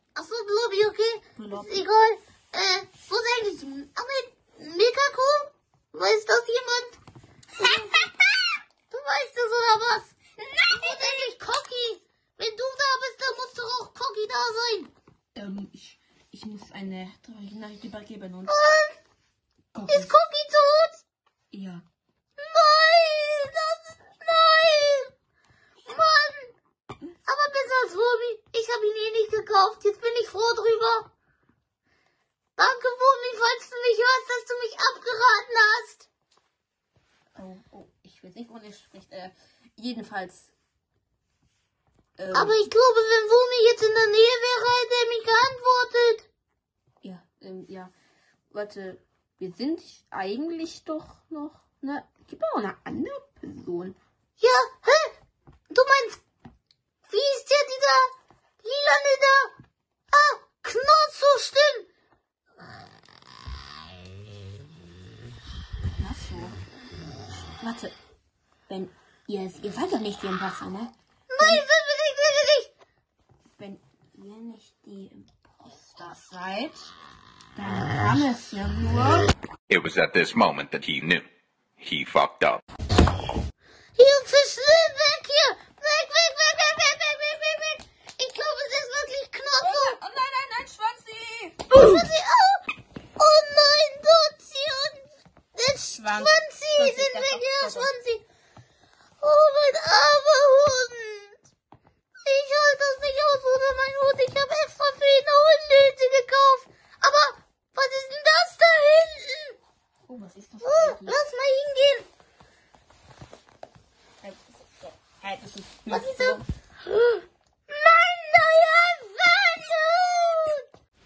achso, Blobby, okay. Blobby. Ist egal. Äh, wo ist eigentlich Ahmed Mekako? Weiß das jemand? du weißt es oder was? Nein! Wo ist eigentlich Cocky? Wenn du da bist, dann muss doch auch Cocky da sein. Ähm, ich, ich muss eine traurige Nachricht übergeben und. Und Gott, Ah, ist Cocky tot? ja. Nein, das nein. Mann. Aber besser als Wurmi. Ich habe ihn eh nicht gekauft. Jetzt bin ich froh drüber. Danke, Wurmi, falls du mich hörst, dass du mich abgeraten hast. Oh, oh, ich will nicht ohne spricht. Äh, jedenfalls. Ähm, Aber ich glaube, wenn Wurmi jetzt in der Nähe wäre, hätte er mich geantwortet. Ja, ähm, ja. Warte, Wir sind eigentlich doch noch eine. Gibt es auch eine andere Person? Ja, hä? Du meinst, wie ist der dieser lilane da? Ah, Knurz so still. Ach so. Warte. Wenn. Ihr, ihr seid doch nicht hier im Wasser, ne? Nein, will wir nicht, will wir nicht. Wenn ihr nicht die Imposter seid, dann kann es ja nur. It was at this moment that he knew. He fucked up. Hier, verschwind weg hier. Weg, weg, weg, weg, weg, weg, weg, weg, weg. Ich glaube, es ist wirklich Knorzo. Oh nein, nein, nein, Schwanzi! Schwanzi, oh. Oh nein, Dotzi und der Schwanz. Schwanzi Schwanzi sind ist weg, der ja, Kopf, aber- Schwanzi. Oh, mein armer Hund. Ich halte das nicht aus ohne meinen Hund. Ich habe extra für ihn eine Hundehütte gekauft. Aber was ist denn das da hinten? Oh, was ist das? Oh, für ein lass mal hingehen. Halt, so. Halt, das ist. Was ist so. das? Mein neuer Wandhut!